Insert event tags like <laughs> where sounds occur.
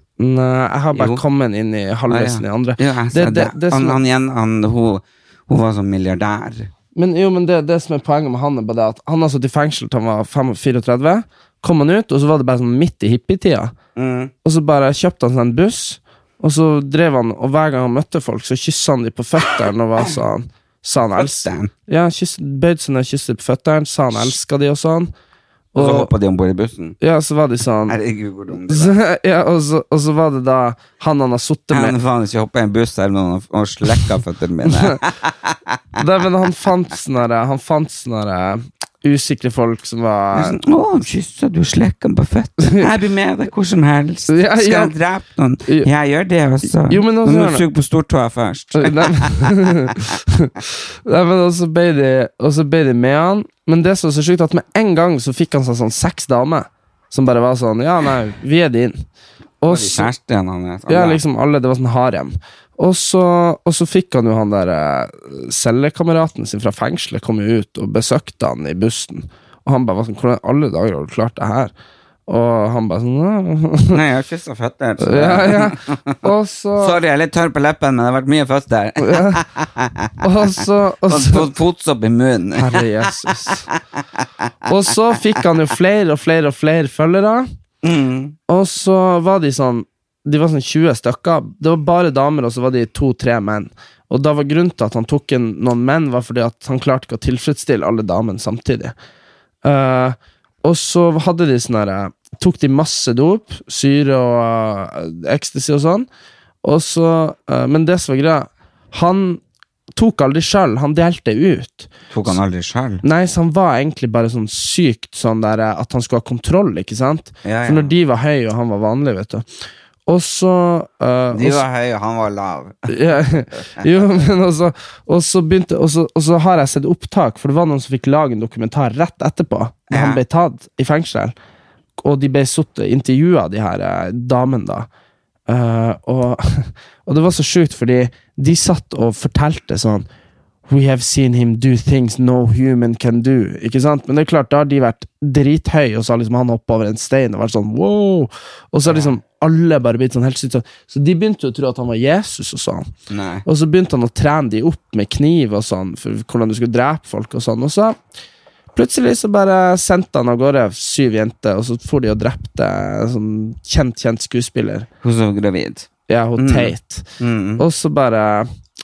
Nei, jeg har bare Jo. kommet inn i halvveisen i andre. Ah, Ja, jeg det, ser det, det, det han, som, han igjen, han, hun, hun var sånn milliardær. men jo, men det, det som er poenget med han, er bare det at han har sittet i fengsel til han var 5 34. Kom han ut, og så var det bare sånn midt i hippietida. Mm. Og så bare kjøpte han seg en buss, og så drev han, og hver gang han møtte folk, så kyssa han de på føttene og var sånn Sa han elska Føtteren. Ja, han kyss- bøyde seg ned og kysset på føttene, sa han elska de og sånn. Og så Og hoppa de om bord i bussen. ja, så var de sånn Herregud, hvor dumt. det så, <laughs> ja, og, så, og så var det da han han har sittet var. med Jeg kan faen ikke hoppe i en buss der med noen og slekka føttene mine. Nei, men han fant sånne der- Han fant sånne der usikre folk som <laughs> var Sånn, Å, kyssa du slekken på <laughs> føttene? Jeg blir med deg hvor som helst. Ja, Skal ja. jeg drepe noen? Ja. Jeg gjør det også. Jo, men altså- også gjør det. sug på stortåa først. <laughs> Nei, men- Nei, men og så ble de Og så ble de med han Men det som er så sykt at med en gang så fikk han seg sånn seks damer Som bare var sånn, ja nei, vi er din Og De så, Kjæresten hans. ja liksom alle, det var sånn harem og så, og så fikk han jo han der eh, Cellekameraten sin fra fengselet Kom jo ut og besøkte han i bussen Og han bare var sånn, hvordan i alle dager har du klart det her? Og han bare sånn <laughs> «Nei, Nei, jeg har kyssa føttene. så- Ja, ja. <laughs> Og så Sorry, jeg er litt tørr på leppen, men det har vært mye føtter. Og så, Og og så fått fotsopp i munnen. <laughs> Herre Jesus. Og så fikk han jo flere og flere og flere følgere. Mm. Og så var de sånn De var sånn 20 stykker. Det var bare damer, og så var de to-tre menn. Og da var grunnen til at han tok inn noen menn, var fordi at han klarte ikke å tilfredsstille alle damene samtidig. Eh, og så hadde de sånn herre Tok de masse dop, syre og eh, ecstasy og sånn. Og så, eh, men det som var greia, han tok aldri sjøl, han delte ut. Tok han aldri sjøl? Nei, så han var egentlig bare sånn sykt sånn der eh, at han skulle ha kontroll, ikke sant? Ja, ja. For når de var høye, og han var vanlig, vet du. Og så eh, De og så- var høye, og han var <laughs> lav. <laughs> ja, Jo, men også, og så begynte og så, og så har jeg sett opptak, for det var noen som fikk lage en dokumentar rett etterpå, da Ja. han ble tatt i fengsel. Og de ble suttet, intervjua, de her eh, damene, da. Eh, og, <laughs> og det var så sjukt, fordi de satt og fortalte sånn We have seen him do things no human can do. Ikke sant? Men det er klart, da har de vært drithøye, og så har liksom han hoppa over en stein og vært sånn wow. Og så har liksom alle bare blitt sånn helt sykt sånn. Så de begynte jo å tro at han var Jesus og sånn. Nei. Og så begynte han å trene de opp med kniv og sånn, for hvordan du skulle drepe folk og sånn. Og så plutselig så bare sendte han av gårde syv jenter, og så for de og drepte en sånn kjent, kjent skuespiller. Hun som var gravid. Ja, hun Tate. Mm. Og så bare